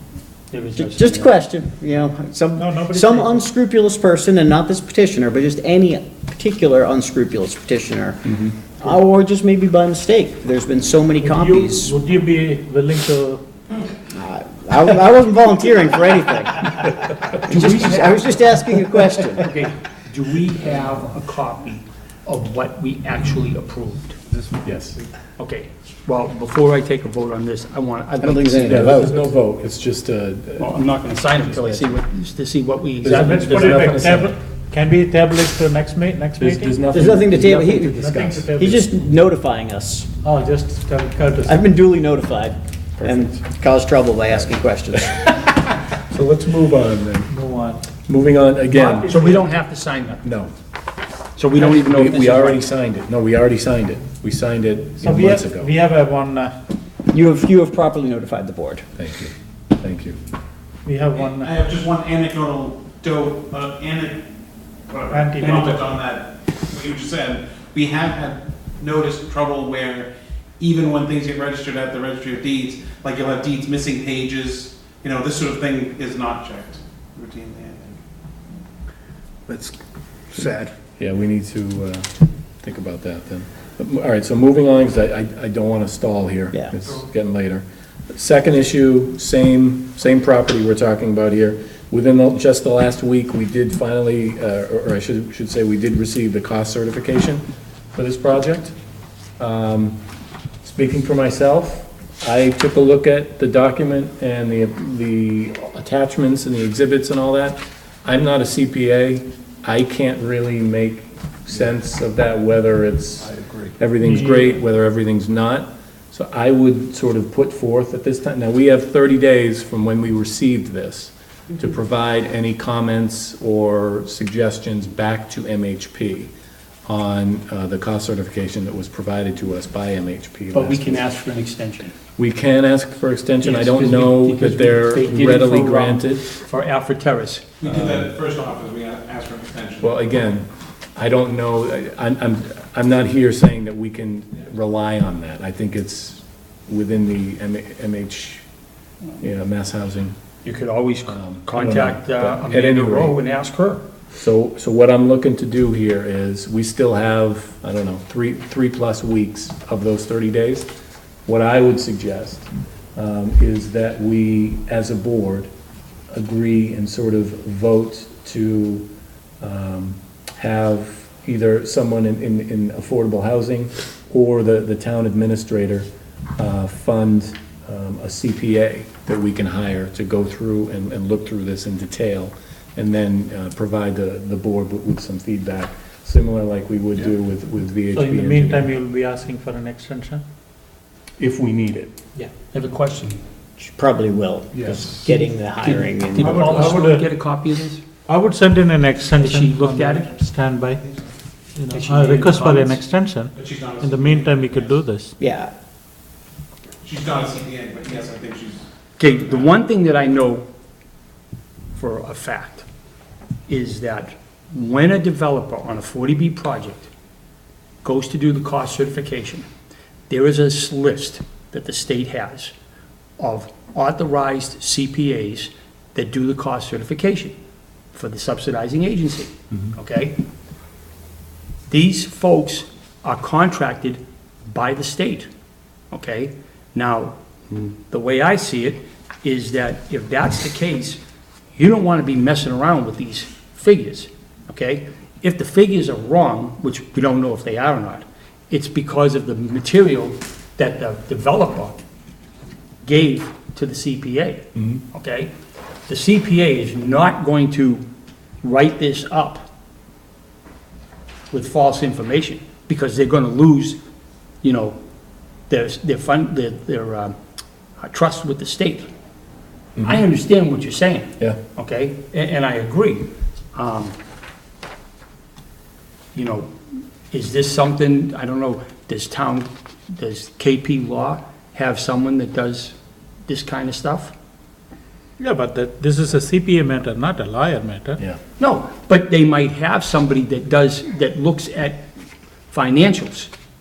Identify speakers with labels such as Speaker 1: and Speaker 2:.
Speaker 1: There was no-
Speaker 2: just a question, you know,
Speaker 1: No,
Speaker 2: some,
Speaker 1: nobody
Speaker 2: some
Speaker 1: changed it.
Speaker 2: unscrupulous person, and not this petitioner, but just any particular unscrupulous petitioner. Or just maybe by mistake, there's been so many
Speaker 1: Would Mm-hmm. you-
Speaker 2: copies.
Speaker 1: Would you be willing to,
Speaker 2: I, I wasn't volunteering for anything. Just- I was just asking a question.
Speaker 3: Okay, do we have a copy of what we actually approved?
Speaker 4: Yes.
Speaker 3: Okay, well, before I take a vote on this, I want, I'd
Speaker 2: I don't
Speaker 3: like
Speaker 2: think there's any
Speaker 3: to,
Speaker 4: Yeah,
Speaker 2: vote.
Speaker 4: there's no vote, it's just uh, a,
Speaker 3: well, I'm not gonna sign it until I see what, to see what we.
Speaker 4: There's
Speaker 1: let's
Speaker 4: There's
Speaker 1: put it
Speaker 4: nothing
Speaker 1: back,
Speaker 4: to say.
Speaker 1: table- can we table it to next ma, next
Speaker 4: there's, there's
Speaker 1: meeting?
Speaker 4: nothing.
Speaker 2: There's nothing to table.
Speaker 4: nothing
Speaker 2: He-
Speaker 1: Nothing
Speaker 4: to discuss.
Speaker 1: to table.
Speaker 2: He's just notifying us.
Speaker 1: Oh, just tell courtesy.
Speaker 2: I've been duly notified and caused trouble by asking questions.
Speaker 4: So let's move on then.
Speaker 1: Move on.
Speaker 4: Moving on again,
Speaker 3: So we don't have to sign that,
Speaker 4: no.
Speaker 3: so we don't even know
Speaker 4: We
Speaker 3: if this is
Speaker 4: we already
Speaker 3: right.
Speaker 4: signed it. No, we already signed it. We signed it you
Speaker 1: So
Speaker 4: know,
Speaker 1: we
Speaker 4: months
Speaker 1: have,
Speaker 4: ago.
Speaker 1: we have a one, uh,
Speaker 2: You have, you have properly notified the board.
Speaker 4: Thank you, thank you.
Speaker 1: we have one,
Speaker 5: I
Speaker 1: uh,
Speaker 5: have just one anecdotal do, uh, ane- whatever,
Speaker 1: Anecdote.
Speaker 5: anecdote on that, what you just said. We have had noticed trouble where even when things get registered at the registry of deeds, like you'll have deeds missing pages, you know, this sort of thing is not checked routinely, I think.
Speaker 6: That's sad.
Speaker 4: Yeah, we need to uh, think about that then. All right, so moving on, because I, I- I don't want to stall here.
Speaker 2: Yeah.
Speaker 4: It's getting later. Second issue, same, same property we're talking about here. Within the- just the last week, we did finally, uh, or or I should, should say, we did receive the cost certification for this project. Um, Speaking for myself, I took a look at the document and the, the attachments and the exhibits and all that. I'm not a CPA. I can't really make sense of that, whether it's. Everything's great, whether everything's not. So I would sort of put forth at this time, now, we have 30 days from when we received this to provide any comments or suggestions back to MHP on uh, the cost certification that was provided to us by MHP.
Speaker 3: But we
Speaker 4: last
Speaker 3: can
Speaker 4: week.
Speaker 3: ask for an extension.
Speaker 4: We can ask for extension. I
Speaker 3: Yes,
Speaker 4: don't
Speaker 3: because we-
Speaker 4: know
Speaker 3: because we-
Speaker 4: that they're
Speaker 3: they did it
Speaker 4: readily
Speaker 3: for, um,
Speaker 4: granted.
Speaker 3: For Alfred Terrace.
Speaker 5: We did that at first off, is we asked for an extension.
Speaker 4: Well, again, I don't know, I- I'm, I'm, I'm not here saying that we can rely on that. I think it's within the M- MH, you know, mass housing.
Speaker 3: You could always
Speaker 4: Um,
Speaker 3: contact
Speaker 4: I don't know,
Speaker 3: uh,
Speaker 4: but at any
Speaker 3: Amanda Rowe
Speaker 4: rate-
Speaker 3: and ask her.
Speaker 4: So, so what I'm looking to do here is, we still have, I don't know, three, three-plus weeks of those 30 days. What I would suggest um, is that we, as a board, agree and sort of vote to um, have either someone in, in in affordable housing or the, the town administrator uh, fund um, a CPA that we can hire to go through and, and look through this in detail, and then uh, provide the, the board with, with some feedback, similar like we would do with, with VHB.
Speaker 1: so in the
Speaker 4: engineering,
Speaker 1: meantime, you'll be asking for an extension?
Speaker 4: If we need it.
Speaker 3: Yeah. Have a question.
Speaker 2: She Probably will. Yes. Getting the hiring
Speaker 3: Did
Speaker 2: and,
Speaker 1: I would-
Speaker 3: Paula
Speaker 1: I would,
Speaker 3: Stewart
Speaker 1: uh,
Speaker 3: get a copy of this?
Speaker 1: I would send in an extension.
Speaker 3: Has she looked
Speaker 1: on
Speaker 3: at
Speaker 1: the Standby. You know,
Speaker 3: Has she
Speaker 1: I
Speaker 3: made any
Speaker 1: request for an
Speaker 3: comments?
Speaker 1: extension.
Speaker 5: But she's not a
Speaker 1: In the
Speaker 5: CPA.
Speaker 1: meantime, we could do this.
Speaker 2: yeah,
Speaker 5: She's not a CPA, but yes, I think she's.
Speaker 3: Okay, the one thing that I know for a fact is that when a developer on a 40B project goes to do the cost certification, there is a s- list that the state has of authorized CPAs that do the cost certification for the subsidizing agency, okay? These folks are contracted by the state, okay? Now, the way I see it is that if that's the case, you don't want to be messing around with these figures, okay? If the figures are wrong, which we don't know if they are or not, it's because of the material that the developer gave to the CPA, okay? The CPA is not going to write this up with false information, because they're gonna lose, you know, their, their fund, their, their, um, trust with the state. I understand what you're saying.
Speaker 4: Yeah.
Speaker 3: Okay, A- and I agree. Um, You know, is this something, I don't know, does town, does KP Law have someone that does this kind of stuff?
Speaker 1: Yeah, but that, this is a CPA matter, not a lawyer matter.
Speaker 4: Yeah.
Speaker 3: No, but they might have somebody that does, that looks at financials.